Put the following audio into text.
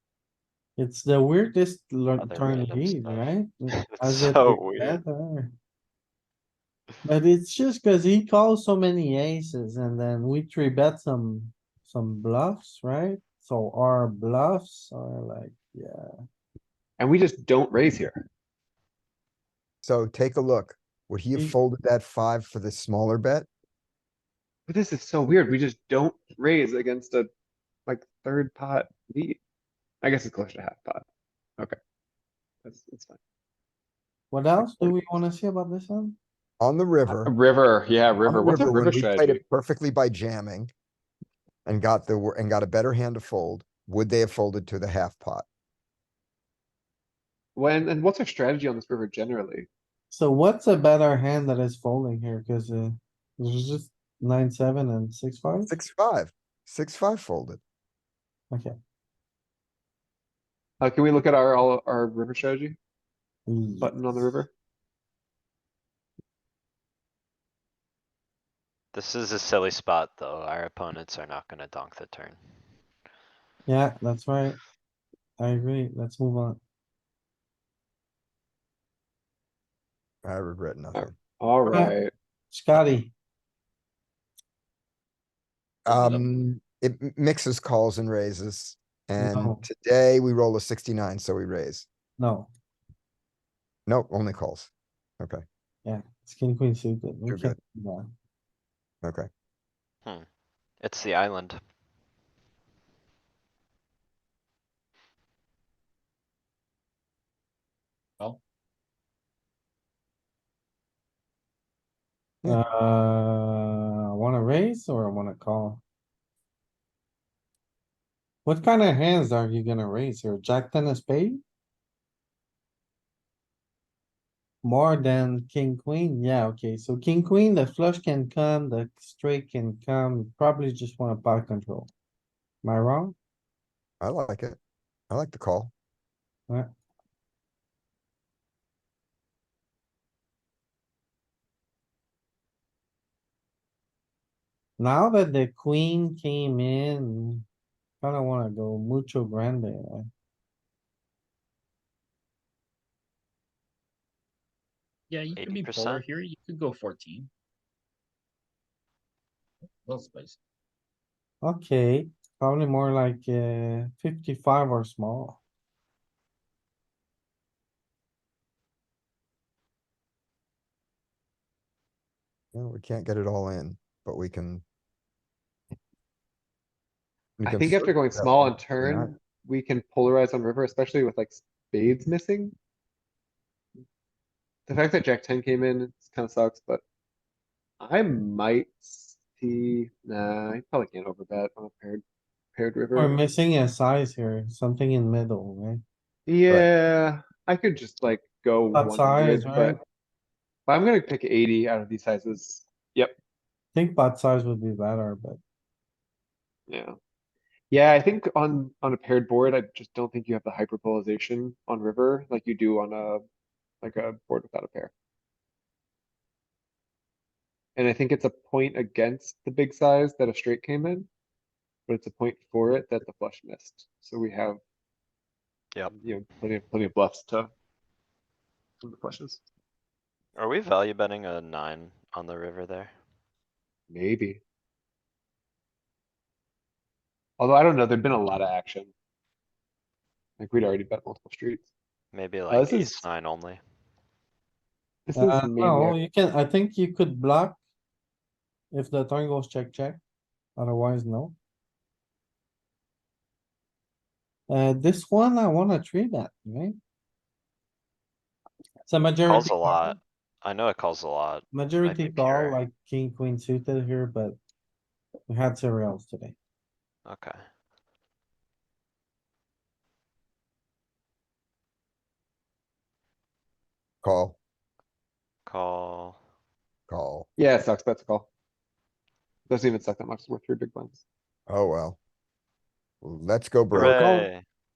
It's the weirdest lear- Other turn random lead, stuff. right? As It's it so gets weird. better. But it's just cuz he calls so many aces and then we three bet some, some bluffs, right? So our bluffs are like, yeah, And we just don't raise here. So take a look. Would he Mm. He- have folded that five for the smaller bet? But this is so weird. We just don't raise against a like third pot lead. I guess it's close to half pot. Okay. That's, that's fine. what else do we wanna see about this one? On the river. on River, yeah, the river. What's a when river we played strategy? it Perfectly by jamming. And got the, wor- and got a better hand to fold. Would they have folded to the half pot? When, and what's our strategy on this river generally? So what's a better hand that is folding here? Cuz uh, there's just nine, seven and six, five. Six, five. Six, five folded. Uh, can we look at our, all our river strategy Mm. button on the river? This is a silly spot, though. Our opponents are not gonna donk the turn. Yeah, that's right. I agree. Let's move on. I regret Oh, nothing. Alright, Scotty, Open it up. Um, it m- mixes calls and raises. And No. today we roll a sixty-nine, so we raise. no, Nope, only calls. Okay, yeah, it's king, queen suited. We You're can't do that. okay. It's the island. Yeah. Uh, wanna raise or wanna call? What kind of hands are you gonna raise here? Jack ten of spade? More than king, queen? Yeah, okay, so king, queen, the flush can come, the straight can come, probably just wanna pot control. Am I wrong? I like it. I like the call. Now that the queen came in, kinda wanna go mucho grande. uh, Yeah, you could be polar 80%. here. You could go fourteen. Little spicy. Okay, probably more like uh fifty-five or small. Yeah, we can't get it all in, but we can. we I can think after flirt going with that small one, on why not? turn, we can polarize on river, especially with like spades missing. The fact that jack ten came in, it kinda sucks, but I might see, nah, I probably can't overbet on a paired, paired We're river. missing a size here, something in middle, right? Yeah, I could just like go That one size, big, right? but but I'm gonna pick eighty out of these sizes. Think pot size would be better, but Yeah. Yeah, I think on, on a paired board, I just don't think you have the hyperpolarization on river like you do on a, like a board without a pair. And I think it's a point against the big size that a straight came in, but it's a point for it that the flush missed. So we have, Yep. you know, plenty of, plenty of bluffs to from the flushes. Are we value betting a nine on the river there? Maybe. Although I don't know, there'd been a lot of action. Like we'd already bet multiple streets. Maybe like Oh, this ace is- nine only. This is uh, no, maniac. you can, I think you could block. If the turn goes check, check, otherwise no. Uh, this one, I wanna three bet, right? It's a majority. Calls a call. lot. I know it calls a lot. Majority be call pure. like king, queen suited here, but we had cereals today. Okay. Call, Call. call. Yeah, it sucks, that's a call. Doesn't even suck that much, we're three big blinds. Oh, well. Let's go broke. Hooray.